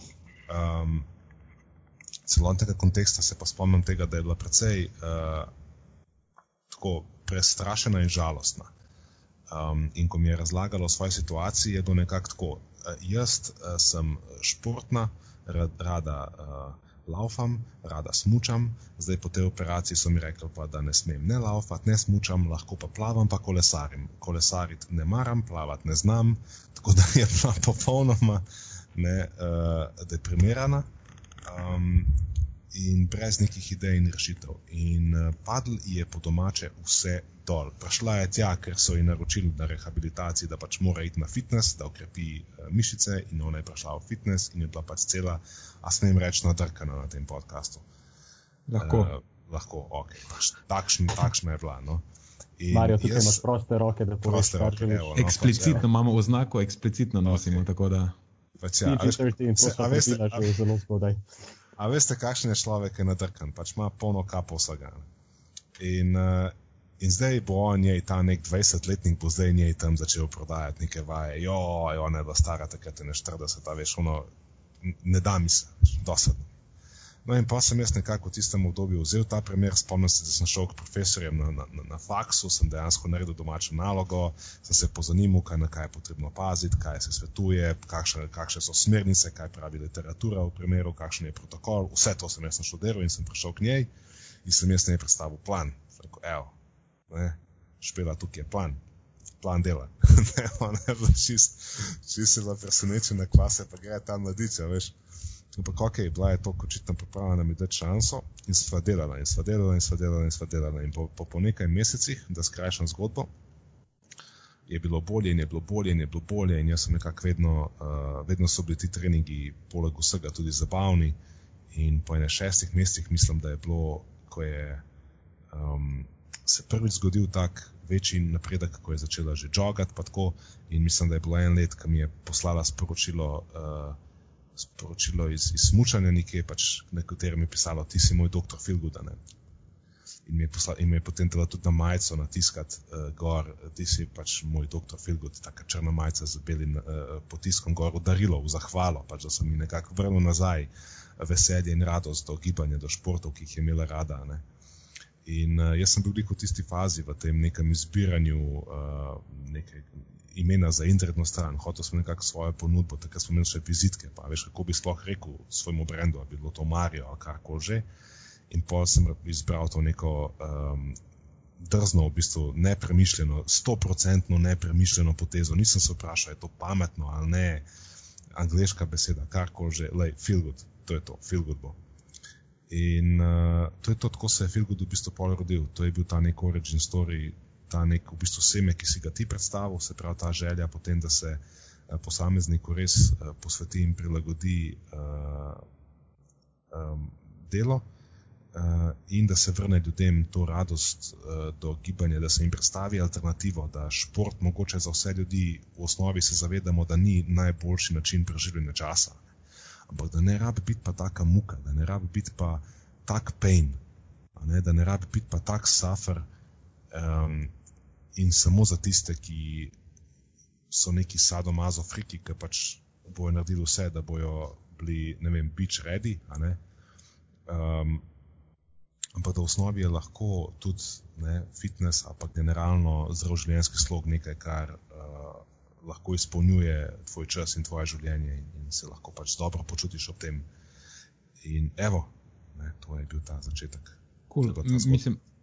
um, celotnega konteksta, se pa spomnim tega, da je bila precej uh, tako prestrašena in žalostna. Um, in ko mi je razlagala o svoji situaciji, je bilo nekako tako. Uh, jaz uh, sem športna, rad, rada uh, laufam, rada smučam, zdaj po tej operaciji so mi rekli, pa, da ne smem ne laufati, ne smučam, lahko pa plavam, pa kolesarim. Kolesariti ne maram, plavati ne znam, tako da je bila popolnoma ne, uh, deprimirana. Um, in brez nekih idej in rešitev. In uh, padl je po domače vse dol. Prišla je tja, ker so ji naročili na rehabilitaciji, da pač mora iti na fitness, da okrepi uh, mišice, in ona je prišla v fitness in je bila pač cela, a smem reči, nadrkana na tem podkastu. Lahko. Uh, lahko, ok, pač takšna, takšna je bila. No. Marijo, tukaj jaz, imaš proste roke, da proste roke. Evo, no, eksplicitno pač, imamo oznako, eksplicitno nosimo. Okay. Pač ja, veš, se, a veste, a, spodaj. A veste, kakšen je človek, ki je nadrkan, pač ima polno kapo vsega. In, uh, in zdaj bo on njej, ta nek 20-letnik, bo zdaj njej tam začel prodajati neke vaje. Jo, jo, ne, da stara takrat je ne 40, a veš, ono, ne da mi se, dosadno. No, in pa sem jaz nekako v tistem obdobju vzel ta primer, spomnim se, da sem šel k profesorjem na, na, na, na faksu, sem dejansko naredil domačo nalogo, sem se pozanimal, kaj kaj je potrebno paziti, kaj se svetuje, kakšne, kakšne so smernice, kaj pravi literatura v primeru, kakšen je protokol. Vse to sem jaz naštudiral in sem prišel k njej in sem jaz njej predstavil plan. Rekel, evo, ne, špela tukaj je plan. Plan dela. Ona je bila čist, čist bila presenečena, kva se pa gre tam mladiča, veš. Ampak, ok, bila je to očitno pripravljena mi dati šanso in sva delala in sva delala in sva delala in sva delala. In po, po, po nekaj mesecih, da skrajšam zgodbo, je bilo bolje in je bilo bolje in je bilo bolje in jaz sem nekako vedno, uh, vedno so bili ti treningi poleg vsega tudi zabavni in po ene šestih mesecih mislim, da je bilo, ko je um, se prvič zgodil tak večji napredek, ko je začela že jogati pa tako in mislim, da je bilo en let, ko mi je poslala sporočilo uh, sporočilo iz, iz Smučanja, nekje pač, na katerem je pisalo, ti si moj doktor Filguda. In mi, posla, in mi je potem treba tudi na majico natiskati uh, gor, ti si pač moj doktor Filgud, taka črna majica z belim uh, potiskom gor, darilo v zahvalo, pač, da sem mi nekako vrnil nazaj veselje in radost do gibanja, do športov, ki jih je imela rada. Ne. In uh, jaz sem bil v tisti fazi, v tem nekem izbiranju uh, neke, imena za internetno stran, hotel sem nekako svojo ponudbo, takrat smo imeli še vizitke, pa veš, kako bi sploh rekel svojemu brendu, ali bi bilo to Marijo ali karkoli že. In pa sem izbral to neko um, drzno, v bistvu nepremišljeno, stoprocentno nepremišljeno potezo. Nisem se vprašal, je to pametno ali ne, angliška beseda, karkoli že, lej, feel good, to je to, feel good bo. In uh, to je to, tako se je feel good v bistvu pol rodil, to je bil ta nek origin story ta nek v bistvu seme, ki si ga ti predstavil, se pravi ta želja potem, da se eh, posamezniku res eh, posveti in prilagodi uh, um, delo uh, in da se vrne ljudem to radost uh, do gibanja, da se jim predstavi alternativo, da šport mogoče za vse ljudi v osnovi se zavedamo, da ni najboljši način preživljanja časa, ampak da ne rabi biti pa taka muka, da ne rabi biti pa tak pain, ne, da ne rabi biti pa tak safer um, in samo za tiste, ki so neki sadomazo friki, ki pač bojo naredili vse, da bojo bili, ne vem, beach ready. Um, ampak da v osnovi je lahko tudi ne, fitness pa generalno zdrav življenjski slog nekaj, kar uh, lahko izpolnjuje tvoj čas in tvoje življenje in, in se lahko pač dobro počutiš ob tem. In evo, ne, to je bil ta začetek. Cool. Mislim,